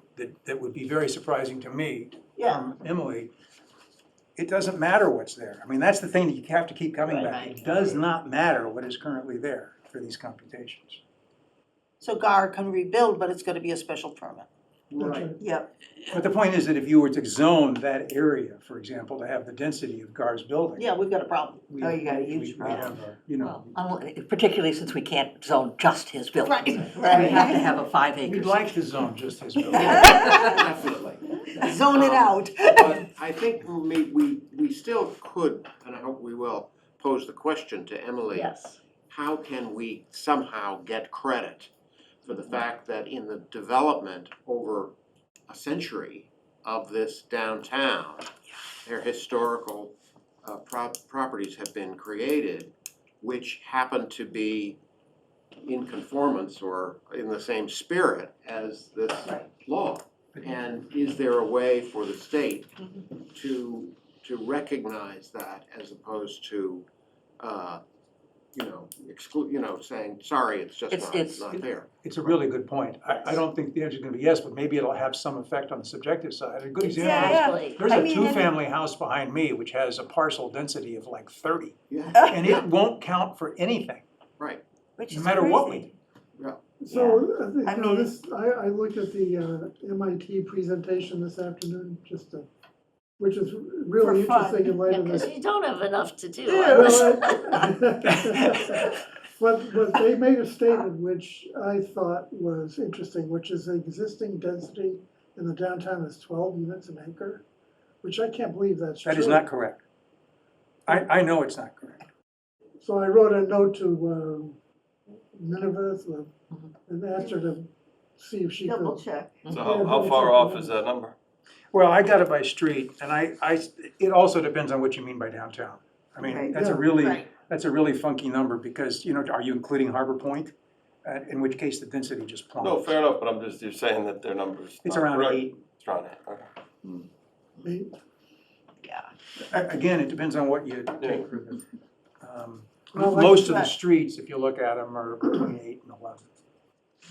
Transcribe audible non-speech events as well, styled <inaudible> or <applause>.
that, that would be very surprising to me yeah, from Emily, it doesn't matter what's there. I mean, that's the thing that you have to keep coming Right. back. It does not matter what is currently there for these computations. so GAR can rebuild, but it's gonna be a special permit. Right. Yep, But the point is that if you were to zone that area, for example, to have the density of GAR's building. Yeah, we've got a problem. we- Oh, you got a we- huge we- we problem. have a, You know, Unli- Particularly since we can't zone just his building. Right. We have to have a five we'd acres. like to zone just his <laughs> building. Definitely. Zone it Um, out. But I think we, we, we still could, and I hope we will, pose the question to Emily. Yes, How can we somehow get credit for the fact that in the development over a century of this downtown, their historical uh, prop- properties have been created, which happen to be in conformance or in the same spirit as this law? And is there a way for the state Mm-hmm. to, to recognize that as opposed to, uh, you know, exclude, you know, saying, sorry, it's just It's- not, it's- not there. It's a really good point. I, I don't think the answer's gonna be yes, but maybe it'll have some effect on the subjective side. A good example is, yeah. exactly. there's I a mean, and- two-family house behind me which has a parcel density of like thirty, Yeah, and it won't count for anything. right, which No is matter what we crazy. So, I think, I you know, mean- this, I, I looked at the uh, MIT presentation this afternoon, just to, which is really For fun. interesting in light Yeah, of this. because you don't have enough to do. Well, I- But, but they made a statement which I thought was interesting, which is the existing density in the downtown is twelve units an acre, which I can't believe that's true. That is not correct. I, I know it's not correct. So I wrote a note to uh, Minerva uh, and asked her to see if she Double could. check. So how, how far off is that number? Well, I got it by street, and I, I, it also depends on what you mean by downtown. I mean, Right. that's a Yeah. really, Right. that's a really funky number, because, you know, are you including Harbor Point? Uh, in which case the density just plummets. No, fair enough, but I'm just, you're saying that their number's It's not around correct. eight. It's around eight, okay. They- A- Again, it depends on what you Yeah. take for the, um, Well, like- most of the streets, if you look at them, are between eight and eleven.